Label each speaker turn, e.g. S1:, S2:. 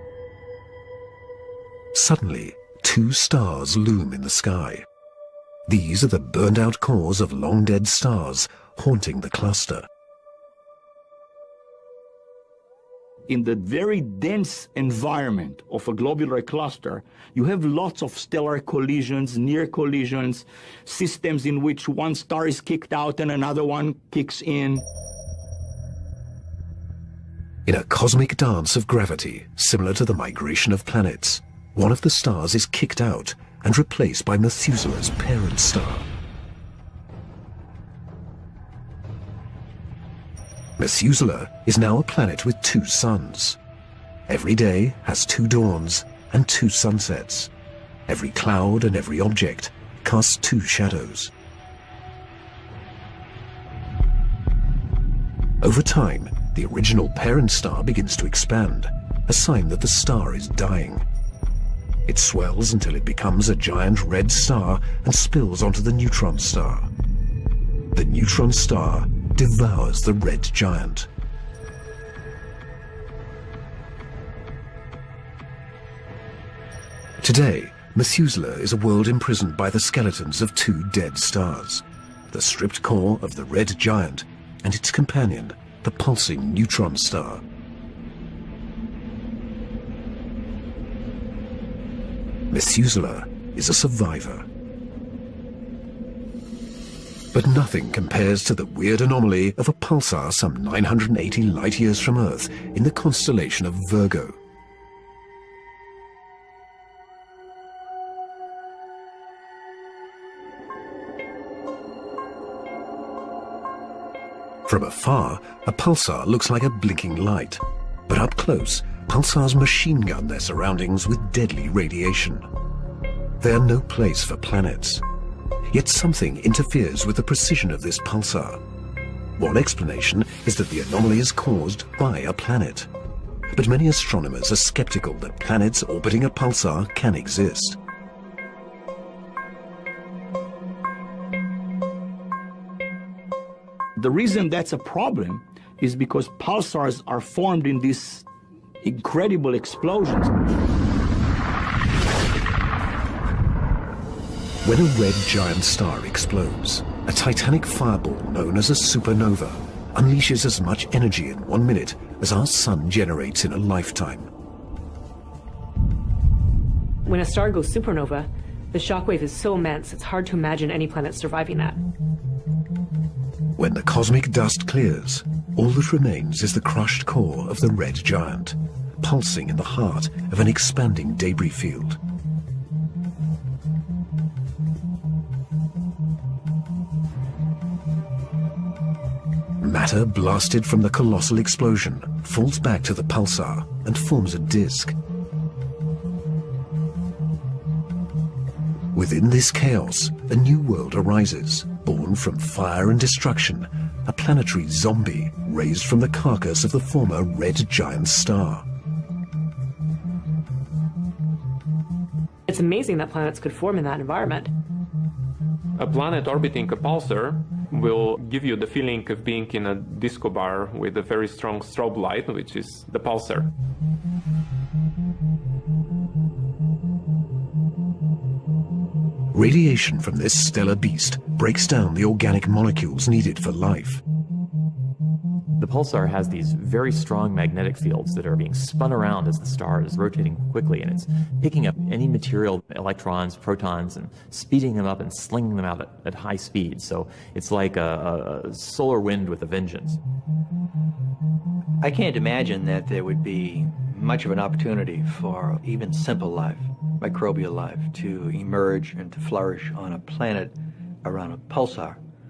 S1: Suddenly, two stars loom in the sky. These are the burned out cores of long dead stars haunting the cluster.
S2: In the very dense environment of a globular cluster, you have lots of stellar collisions, near collisions, systems in which one star is kicked out and another one kicks in.
S1: In a cosmic dance of gravity, similar to the migration of planets, one of the stars is kicked out and replaced by Methuselah's parent star. Methuselah is now a planet with two suns. Every day has two dawns and two sunsets. Every cloud and every object casts two shadows. Over time, the original parent star begins to expand, a sign that the star is dying. It swells until it becomes a giant red star and spills onto the neutron star. The neutron star devours the red giant. Today, Methuselah is a world imprisoned by the skeletons of two dead stars, the stripped core of the red giant and its companion, the pulsing neutron star. Methuselah is a survivor. But nothing compares to the weird anomaly of a pulsar some 980 light-years from Earth in the constellation of Virgo. From afar, a pulsar looks like a blinking light. But up close, pulsars machine gun their surroundings with deadly radiation. They are no place for planets. Yet something interferes with the precision of this pulsar. One explanation is that the anomaly is caused by a planet. But many astronomers are skeptical that planets orbiting a pulsar can exist.
S2: The reason that's a problem is because pulsars are formed in these incredible explosions.
S1: When a red giant star explodes, a titanic fireball known as a supernova unleashes as much energy in one minute as our sun generates in a lifetime.
S3: When a star goes supernova, the shockwave is so immense it's hard to imagine any planet surviving that.
S1: When the cosmic dust clears, all that remains is the crushed core of the red giant, pulsing in the heart of an expanding debris field. Matter blasted from the colossal explosion falls back to the pulsar and forms a disk. Within this chaos, a new world arises, born from fire and destruction, a planetary zombie raised from the carcass of the former red giant star.
S3: It's amazing that planets could form in that environment.
S4: A planet orbiting a pulsar will give you the feeling of being in a disco bar with a very strong strobe light, which is the pulsar.
S1: Radiation from this stellar beast breaks down the organic molecules needed for life.
S5: The pulsar has these very strong magnetic fields that are being spun around as the star is rotating quickly, and it's picking up any material, electrons, protons, and speeding them up and slinging them out at, at high speed. So it's like a, a solar wind with a vengeance.
S6: I can't imagine that there would be much of an opportunity for even simple life, microbial life, to emerge and to flourish on a planet around a pulsar